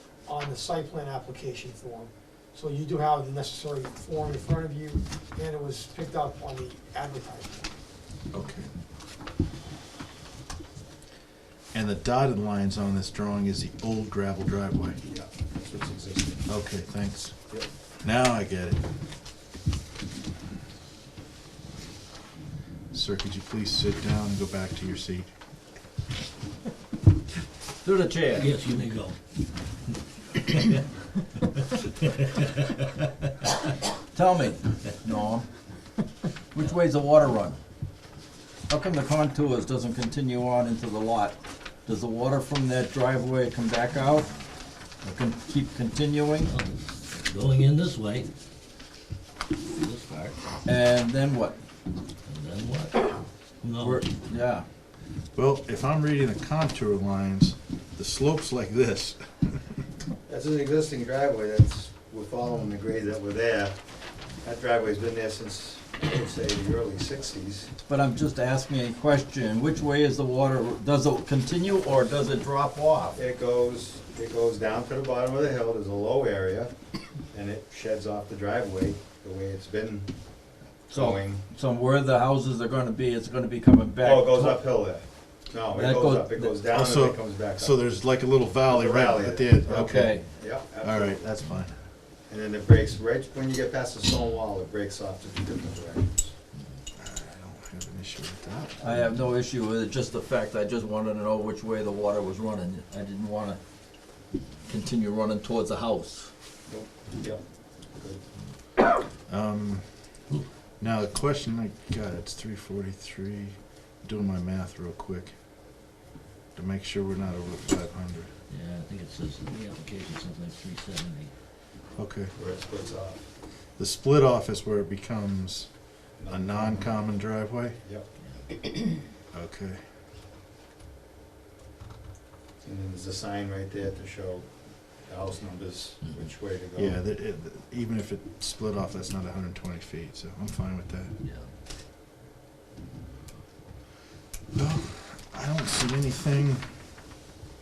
on the site plan application form. So you do have the necessary form in front of you, and it was picked up on the advertisement. Okay. And the dotted lines on this drawing is the old gravel driveway. Yeah, that's what's existing. Okay, thanks. Yep. Now I get it. Sir, could you please sit down and go back to your seat? Through the chair. Yes, you may go. Tell me, Norm, which way's the water run? How come the contours doesn't continue on into the lot? Does the water from that driveway come back out? Or can keep continuing? Well, Going in this way. This part, And then what? and then what? No, Oh. Where- Yeah, Well, if I'm reading the contour lines, the slope's like this. That's an existing driveway, that's, we're following the grade that were there. That driveway's been there since, I would say, the early sixties. but I'm just asking a question, which way is the water, does it continue or does it drop off? It goes, it goes down to the bottom of the hill, there's a low area, and it sheds off the driveway the way it's been So, going. so where the houses are gonna be, it's gonna be coming back? Oh, it goes to- uphill there. No, it That goes goes- up, it goes down and Also- it comes back up. So there's like a little valley right Valley. at the end. Okay, Yeah, All absolutely. right, that's fine. And then it breaks, right, when you get past the stone wall, it breaks off to two different directions. I don't have an issue with that. I have no issue with it, just the fact, I just wanted to know which way the water was running. I didn't wanna continue running towards the house. Yep. Um, now the question I got, it's three forty-three, doing my math real quick to make sure we're not over five hundred. yeah, I think it says in the application something like three seventy. Okay, Where it splits off. the split off is where it becomes a non-common driveway? Yep, Okay, and then there's a sign right there to show the house numbers, Mm-hmm. which way to go. yeah, that, it, even if it split off, that's not hundred and twenty feet, so I'm fine with that. Yeah. Well, I don't see anything.